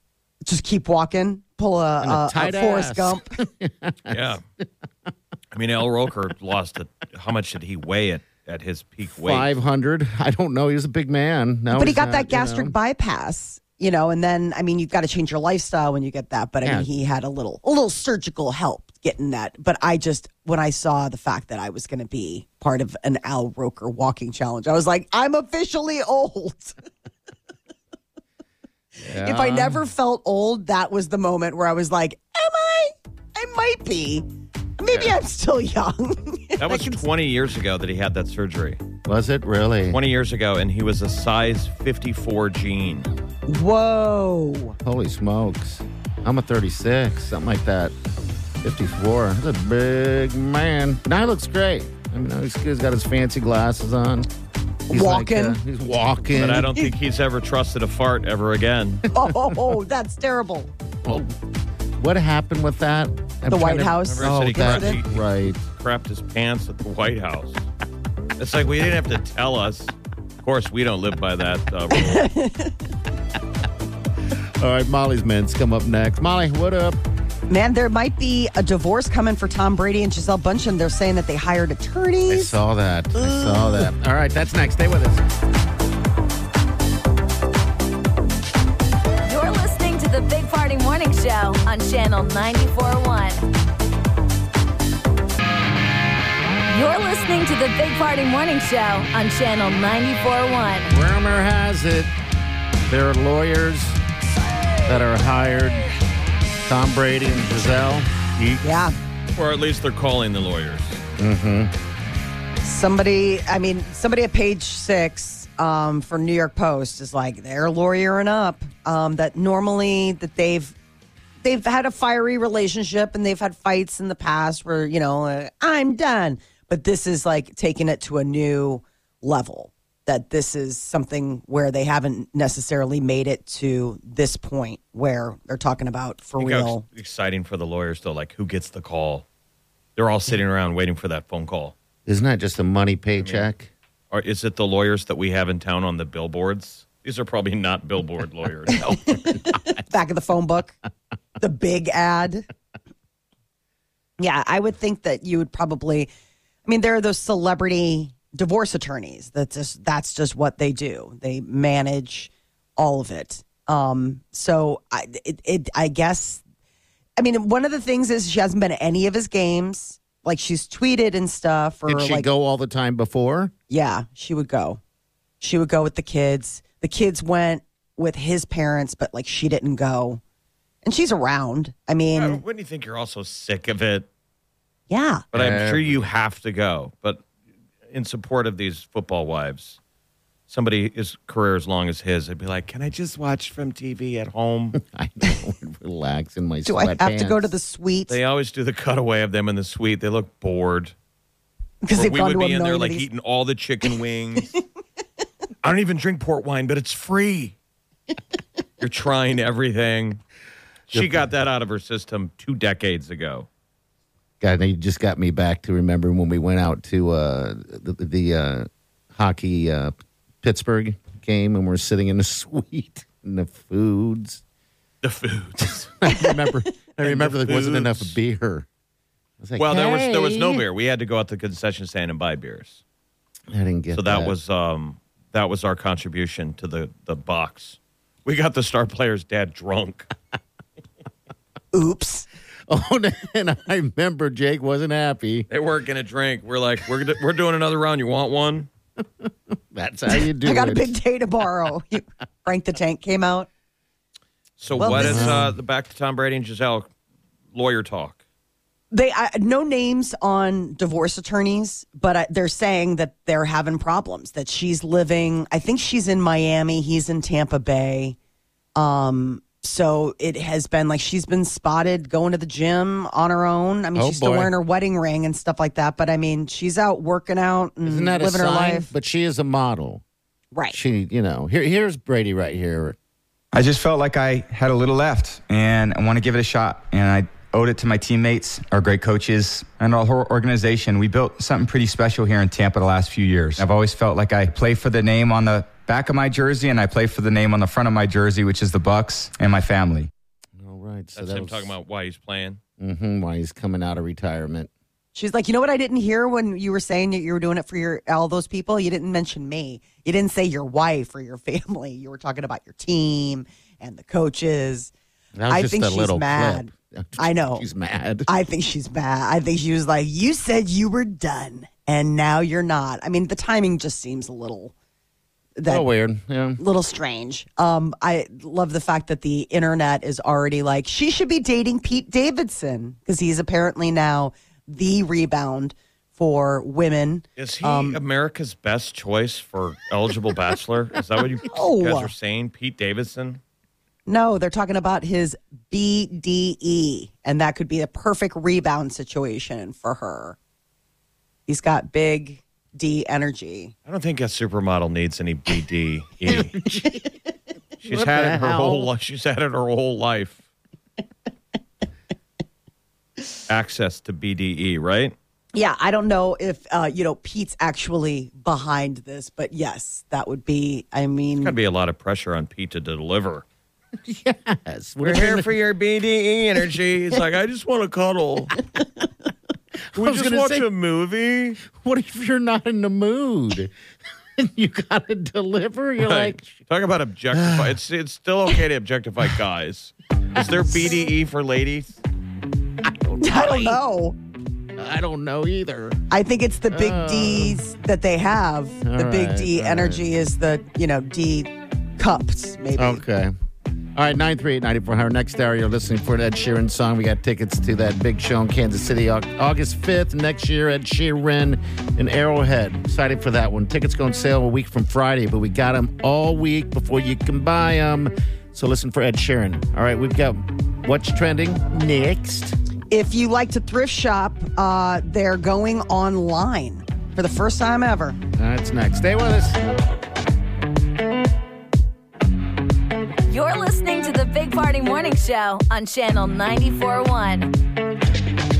Just keep walking. Pull a, And a a, a, tight Forrest ass. Gump. Yeah. I mean, Al Roker lost it. How much did he weigh at, at his peak weight? 500. I don't know. He was a big man. Now but he he's got not, that you gastric know. bypass, you know. And then, I mean, you've got to change your lifestyle when you get that. But I Yeah. mean, he had a little, a little surgical help getting that. But I just, when I saw the fact that I was going to be part of an Al Roker walking challenge, I was like, I'm officially old. If I Yeah. never felt old, that was the moment where I was like, Am I? I might be. Maybe I'm still young. That was 20 years ago that he had that surgery. Was it really? 20 years ago, and he was a size 54 gene. Whoa. Holy smokes. I'm a 36, something like that. 54. That's a big man. Now he looks great. I mean, he's, he's got his fancy glasses on. He's like, Walking. uh, he's walking. But I don't think he's ever trusted a fart ever again. uh, Oh, that's terrible. Oh, what happened with that? I'm The White trying to- House Remember I said Oh, he that, cried? He- right. Crapped his pants at the White House. It's like we didn't have to tell us. Of course, we don't live by that uh, rule. All right, Molly's Mints come up next. Molly, what up? Man, there might be a divorce coming for Tom Brady and Giselle Bundchen. They're saying that they hired I attorneys. saw that. I saw that. All right, that's next. Stay with us. You're listening to the Big Party Morning Show on Channel 941. You're listening to the Big Party Morning Show on Channel 941. Rumor has it there are lawyers that are hired. Tom Brady and Giselle. Yeah. or at least they're calling the lawyers. Somebody, I mean, somebody at page six um, for New York Post is like they're lawyering up. Um, that normally that they've they've had a fiery relationship and they've had fights in the past where you know uh, I'm done, but this is like taking it to a new level. That this is something where they haven't necessarily made it to this point where they're talking about for Think how ex- real. exciting for the lawyers though. Like who gets the call? They're all sitting around waiting for that phone call. Isn't that just a money paycheck? Or is it the lawyers that we have in town on the billboards? These are probably not billboard lawyers. back of the phone book, the big ad. Yeah, I would think that you would probably. I mean, there are those celebrity divorce attorneys that just that's just what they do. They manage all of it. Um, so I, it, it, I guess, I mean, one of the things is she hasn't been at any of his games. Like she's tweeted and stuff. Or Did she like, go all the time before? yeah, she would go. She would go with the kids. The kids went with his parents, but like she didn't go. And she's around. I mean, Wouldn't you think you're also sick of it? yeah. But I'm sure you have to go. But in support of these football wives, somebody his career as long as his, I'd be like, "Can I just watch from TV at home?" I don't relax in my Do I have to go to the suite? they always do the cutaway of them in the suite. They look bored. Because Where they've we gone would to a be million in there of like these- eating all the chicken wings. I don't even drink port wine, but it's free. You're trying everything. She got that out of her system two decades ago. God, you just got me back to remembering when we went out to uh, the, the uh, hockey uh, Pittsburgh game and we're sitting in the suite and the foods. The foods. I remember. I remember the there wasn't enough foods. beer. I was like, well, there was there was no "Hey." beer. We had to go out to the concession stand and buy beers. I didn't get So that was um that was our contribution to the the box. We got the star player's dad drunk. Oops. Oh, and I remember Jake wasn't happy. They weren't gonna drink. We're like, we're we're doing another round. You want one? That's how you do I got it. a big day tomorrow. Frank the Tank came out. So Well, what this is is- uh, the back to Tom Brady and Giselle lawyer talk? They I, no names on divorce attorneys, but I, they're saying that they're having problems. That she's living. I think she's in Miami. He's in Tampa Bay. Um, so it has been like she's been spotted going to the gym on her own. I mean, Oh, she's still boy. wearing her wedding ring and stuff like that. But I mean, she's out working out and Isn't that living a her sign? life. But she is a model. right. She, you know, here here's Brady right here. I just felt like I had a little left, and I want to give it a shot. And I owed it to my teammates, our great coaches, and our whole organization. We built something pretty special here in Tampa the last few years. I've always felt like I play for the name on the back of my jersey, and I play for the name on the front of my jersey, which is the Bucks and my family. All right, so That's that him was- talking about why he's playing. Mhm, why he's coming out of retirement. She's like, you know what? I didn't hear when you were saying that you were doing it for your all those people. You didn't mention me. You didn't say your wife or your family. You were talking about your team and the coaches. That was I just think a she's little mad. clip. I know. she's mad. I think she's bad. I think she was like, you said you were done, and now you're not. I mean, the timing just seems a little A that little Oh, weird. Yeah. little strange. Um, I love the fact that the internet is already like she should be dating Pete Davidson because he's apparently now the rebound for women. Is he America's best choice for eligible bachelor? Is that what you guys are saying? Pete Davidson? No, they're talking about his BDE, and that could be a perfect rebound situation for her. He's got big D energy. I don't think a supermodel needs any BDE. she's What had the it her hell? whole life. She's had it her whole life. Access to BDE, right? Yeah, I don't know if uh, you know Pete's actually behind this, but yes, that would be. I mean, Got to be a lot of pressure on Pete to deliver. Yes. We're for your BDE energy. He's like, I just want to cuddle. Can I was gonna say- movie? What if you're not in the mood? you got to deliver. You're Like, like, talk about objectify. it's it's still okay to objectify guys. Is there BDE for ladies? I don't know. I don't know either. I think it's the big D's that they have. Oh. the All big right, D all energy is the you know D cups maybe. Okay. All right, 938-9400. Next hour, you're listening for an Ed Sheeran song. We got tickets to that big show in Kansas City, Au- August 5th. Next year, Ed Sheeran in Arrowhead. Excited for that one. Tickets go on sale a week from Friday, but we got them all week before you can buy them. So listen for Ed Sheeran. All right, we've got what's trending next. If you like to thrift shop, uh, they're going online for the first time ever. That's next. Stay with us. You're listening to the Big Party Morning Show on Channel 941.